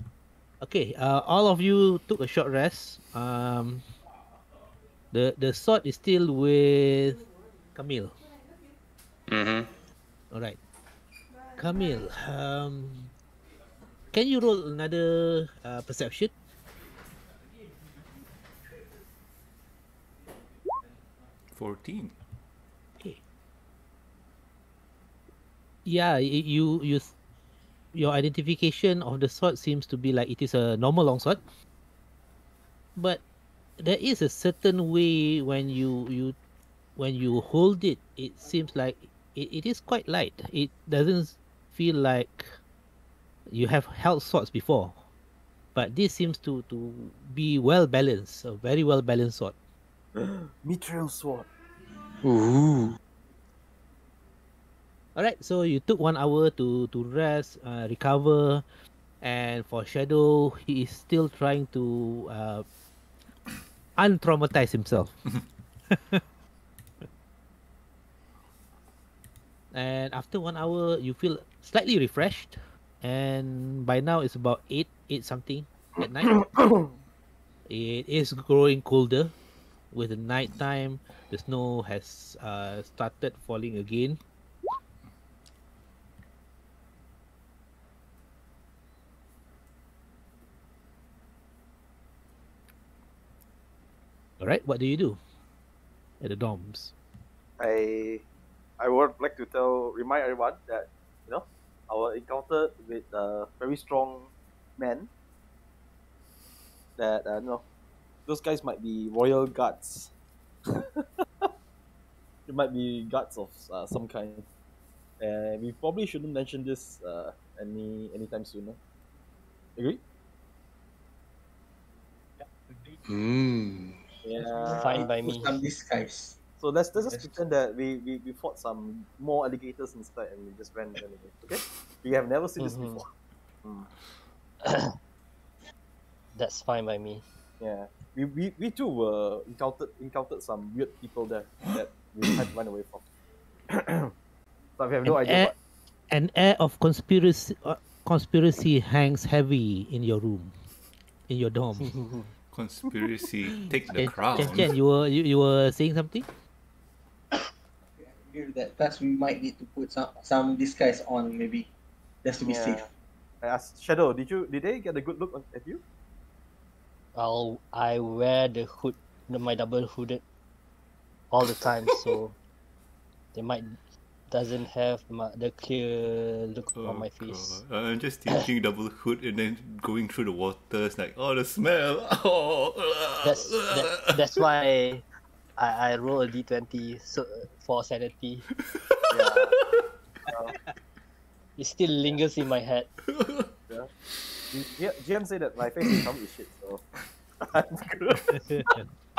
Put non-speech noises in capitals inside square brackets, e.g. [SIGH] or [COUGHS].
Okay. Uh, all of you took a short rest. Um. The the sword is still with Camille. Mm-hmm. All right. Camille. Um. Can you roll another uh, perception? Fourteen. Okay. Yeah, you you your identification of the sword seems to be like it is a normal longsword. But there is a certain way when you you when you hold it, it seems like it, it is quite light. It doesn't feel like you have held swords before. But this seems to, to be well balanced, a very well balanced sword. [GASPS] Mithril sword. Ooh. Alright, so you took one hour to to rest, uh, recover, and for Shado, he is still trying to uh, untraumatize himself. [LAUGHS] and after one hour, you feel slightly refreshed, and by now it's about eight eight something at night. [COUGHS] it is growing colder. With the night time, the snow has uh, started falling again. All right, what do you do at the dorms? I I would like to tell remind everyone that you know our encounter with a very strong men that uh, you know those guys might be royal guards. [LAUGHS] it might be guards of uh, some kind, and we probably shouldn't mention this uh, any anytime sooner. Agree? Mm. Yeah. Fine by me. Some disguise. So let's, let's just pretend that we, we, we fought some more alligators instead and we just ran, ran away. Okay? We have never seen this Mhm. before. Mm. [COUGHS] That's fine by me. Yeah. We, we, we too were encountered encountered some weird people there that we had to run away from. [COUGHS] but we have no An idea air, what. an air of conspiracy uh, conspiracy hangs heavy in your room, in your dorm. [LAUGHS] Conspiracy. Take the crown. Chen, Chen, you were you, you were saying something? I that. Plus, we might need to put some some disguise on, maybe, just to be Yeah. safe. I asked Shado, did you did they get a good look at you? I'll I wear the hood, the, my double hooded, all the time, [LAUGHS] so they might doesn't have my, the clear look Oh, on my face. God. I'm just thinking [COUGHS] double hood and then going through the waters like, oh, the smell. Oh, [LAUGHS] That's that, that's why I, I roll a d twenty so for sanity. [LAUGHS] Yeah. It still lingers in my head. Yeah. G- GM said that my face is covered with shit, so [LAUGHS] I'm good. [LAUGHS]